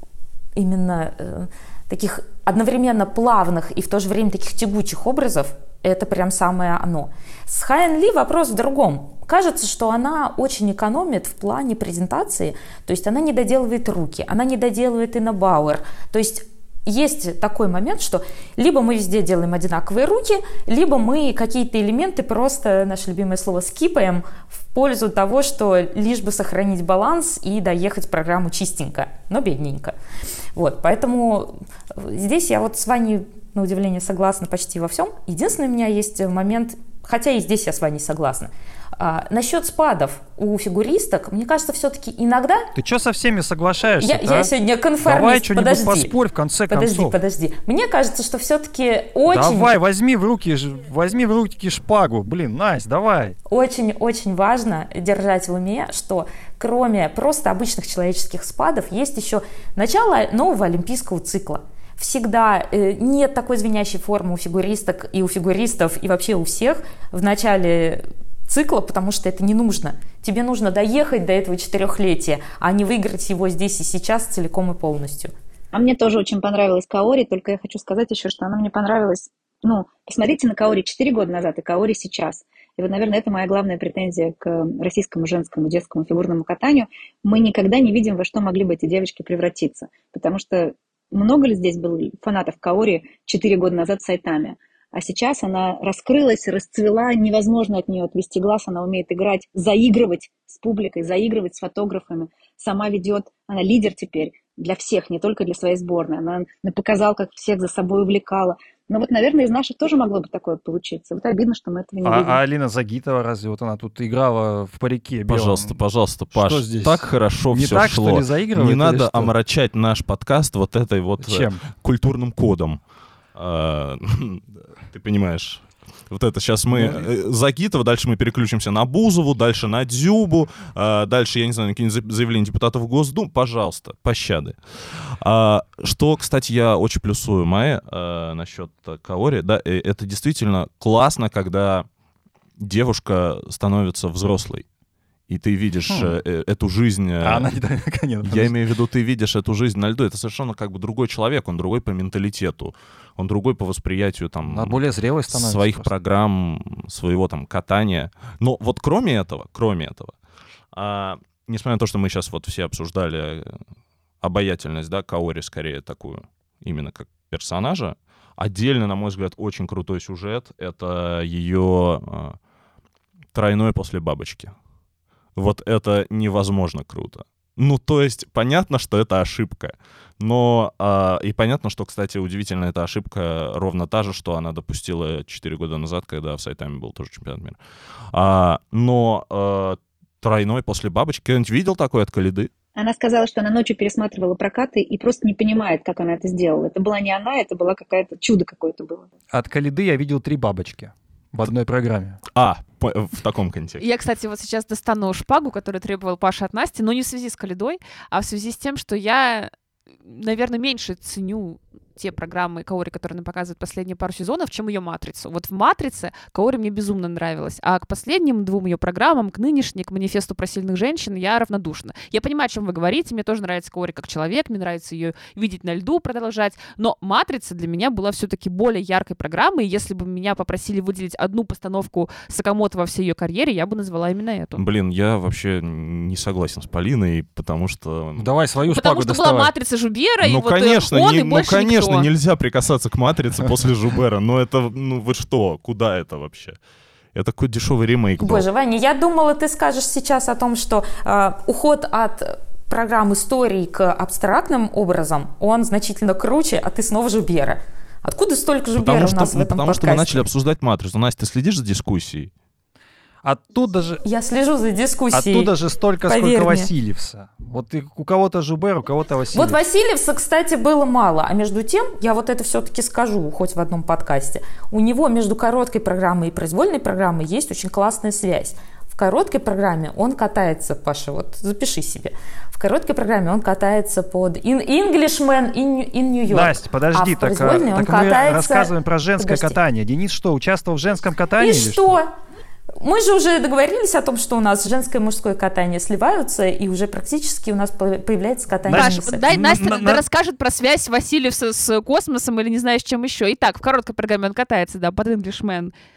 именно э, таких одновременно плавных и в то же время таких тягучих образов, это прям самое оно. С Хайен Ли вопрос в другом. Кажется, что она очень экономит в плане презентации, то есть она не доделывает руки, она не доделывает и на Бауэр. То есть есть такой момент, что либо мы везде делаем одинаковые руки, либо мы какие-то элементы просто, наше любимое слово, скипаем в пользу того, что лишь бы сохранить баланс и доехать программу чистенько, но бедненько. Вот, поэтому здесь я вот с вами на удивление согласна почти во всем. Единственный у меня есть момент, хотя и здесь я с вами согласна. А, насчет спадов у фигуристок, мне кажется, все-таки иногда... Ты что со всеми соглашаешься? Я, я сегодня конформист. Давай что-нибудь подожди. поспорь в конце подожди, концов. Подожди, подожди. Мне кажется, что все-таки очень... Давай, возьми в руки, возьми в руки шпагу. Блин, Настя, давай. Очень-очень важно держать в уме, что кроме просто обычных человеческих спадов, есть еще начало нового олимпийского цикла. всегда э, нет такой звенящей формы у фигуристок и у фигуристов, и вообще у всех в начале цикла, потому что это не нужно. Тебе нужно доехать до этого четырехлетия, а не выиграть его здесь и сейчас целиком и полностью. А мне тоже очень понравилась Каори, только я хочу сказать еще, что она мне понравилась ну, посмотрите на Каори 4 года назад и Каори сейчас. И вот, наверное, это моя главная претензия к российскому женскому детскому фигурному катанию. Мы никогда не видим, во что могли бы эти девочки превратиться. Потому что много ли здесь было фанатов Каори 4 года назад в Сайтаме? А сейчас она раскрылась, расцвела, невозможно от нее отвести глаз, она умеет играть, заигрывать с публикой, заигрывать с фотографами, сама ведет, она лидер теперь для всех, не только для своей сборной. Она показала, как всех за собой увлекала. Но вот, наверное, из наших тоже могло бы такое получиться. Вот обидно, что мы этого не а, видим. А Алина Загитова, разве вот она тут играла в парике белом? Пожалуйста, пожалуйста, Паш, что здесь? так хорошо не все так, шло. Что ли, заигрывает, не надо что? омрачать наш подкаст вот этой вот э, Чем? культурным кодом. А, ты понимаешь, вот это сейчас мы ну, э, Загитова, дальше мы переключимся на Бузову, дальше на Дзюбу, э, дальше, я не знаю, какие-нибудь заявления депутатов в Госдуму. Пожалуйста, пощады. А, что, кстати, я очень плюсую Майя э, насчет Каори. Да, э, это действительно классно, когда девушка становится взрослой и ты видишь хм. э, эту жизнь... Э, а она не конечно. Я имею в виду, ты видишь эту жизнь на льду. Это совершенно как бы другой человек, он другой по менталитету, он другой по восприятию там... Она более зрелой становится. Своих просто. программ, своего там катания. Но вот кроме этого, кроме этого, а, несмотря на то, что мы сейчас вот все обсуждали э, обаятельность, да, Каори скорее такую, именно как персонажа, отдельно, на мой взгляд, очень крутой сюжет — это ее тройной после бабочки вот это невозможно круто. Ну, то есть, понятно, что это ошибка. Но а, и понятно, что, кстати, удивительно, эта ошибка ровно та же, что она допустила 4 года назад, когда в Сайтаме был тоже чемпионат мира. А, но а, тройной после бабочки. Кто-нибудь видел такой от Калиды? Она сказала, что она ночью пересматривала прокаты и просто не понимает, как она это сделала. Это была не она, это была какая-то чудо какое-то было. От Калиды я видел три бабочки в одной программе. А, в таком контексте. Я, кстати, вот сейчас достану шпагу, которую требовал Паша от Насти, но не в связи с Калидой, а в связи с тем, что я, наверное, меньше ценю те программы Каори, которые нам показывают последние пару сезонов, чем ее «Матрицу». Вот в «Матрице» Каори мне безумно нравилась, а к последним двум ее программам, к нынешней, к «Манифесту про сильных женщин» я равнодушна. Я понимаю, о чем вы говорите, мне тоже нравится Каори как человек, мне нравится ее видеть на льду, продолжать, но «Матрица» для меня была все-таки более яркой программой, и если бы меня попросили выделить одну постановку Сакамото во всей ее карьере, я бы назвала именно эту. Блин, я вообще не согласен с Полиной, потому что... Ну, давай свою Потому что доставай. была «Матрица» Жубера, ну, и конечно, вот он, не, и ну, больше конечно, нельзя прикасаться к матрице после Жубера. Но это, ну вы что, куда это вообще? Это какой дешевый ремейк был. Боже, Ваня, я думала, ты скажешь сейчас о том, что э, уход от программ истории к абстрактным образом, он значительно круче, а ты снова Жубера. Откуда столько Жубера потому у что, нас в этом Потому подкасте? что мы начали обсуждать матрицу. Настя, ты следишь за дискуссией? Оттуда же... Я слежу за дискуссией. Оттуда же столько, Поверь сколько мне. Васильевса. Вот у кого-то Жубер, у кого-то Васильевс. Вот Васильевса, кстати, было мало. А между тем, я вот это все-таки скажу, хоть в одном подкасте, у него между короткой программой и произвольной программой есть очень классная связь. В короткой программе он катается, Паша, вот запиши себе. В короткой программе он катается под in Englishman in, in New York. Настя, подожди, а так, а, произвольной он так мы катается... рассказываем про женское Подожди. катание. Денис что, участвовал в женском катании? И или что? Мы же уже договорились о том, что у нас женское и мужское катание сливаются, и уже практически у нас по- появляется катание унисекс. дай Настя на- на- расскажет про связь Васильевса с космосом или не знаю, с чем еще. Итак, в короткой программе он катается, да, под Englishman